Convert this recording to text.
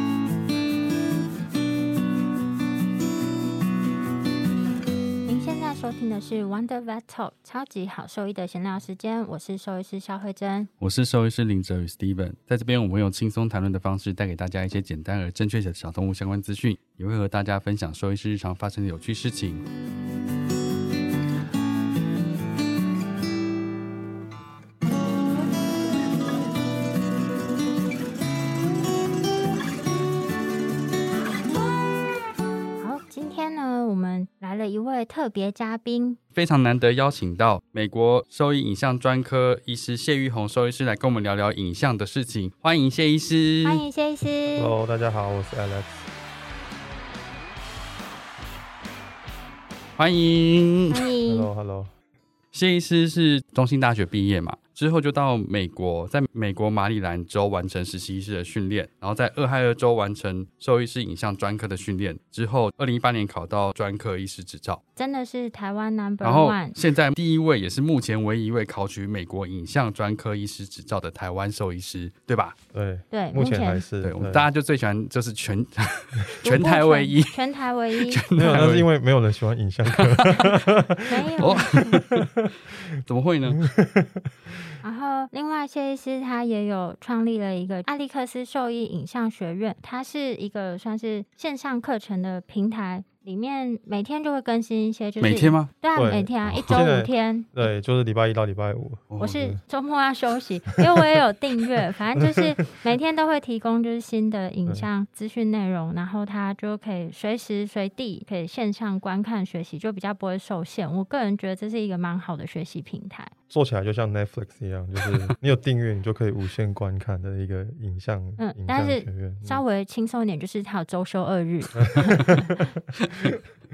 您现在收听的是 Wonder Vet Talk 超级好兽医的闲聊时间，我是兽医师肖慧珍。我是兽医师林哲宇 Steven，在这边我们用轻松谈论的方式，带给大家一些简单而正确的小动物相关资讯，也会和大家分享兽医师日常发生的有趣事情。好，今天呢，我们来了一位特别嘉宾，非常难得邀请到美国兽医影像专科医师谢玉红兽医师来跟我们聊聊影像的事情，欢迎谢医师。欢迎谢医师。 Hello，大家好，我是 Alex。欢迎。欢迎。 Hello，Hello，谢医师是中兴大学毕业嘛，之后就到美国，在美国马里兰州完成实习医师的训练，然后在俄亥俄州完成兽医师影像专科的训练，之后二零一八年考到专科医师执照，真的是台湾 Number 然后 One，现在第一位也是目前唯一一位考取美国影像专科医师执照的台湾兽医师，对吧？对，对，哎目目前还前是对，我们大家就最喜欢就是全全独步台唯一，全台唯一， 全没有，台那唯是一因为没有人喜欢影像 课。没有啊哦。怎么会嗯呢？然后，另外谢医师他也有创立了一个艾利克斯兽医影像学院，它是一个算是线上课程的平台，里面每天就会更新一些，就是每天吗？对啊，对每天啊，哦一 周现在五天。对，就是礼拜一到礼拜五。我我是周末要休息，因为我也有订阅，反正就是每天都会提供就是新的影像资讯内容，然后它就可以随时随地可以线上观看学习，就比较不会受限。我个人觉得这是一个蛮好的学习平台。做起来就像 Netflix 一样，就是你有订阅，你就可以无限观看的一个影像嗯影但像是学院。稍微轻松一点，就是它有周休二日，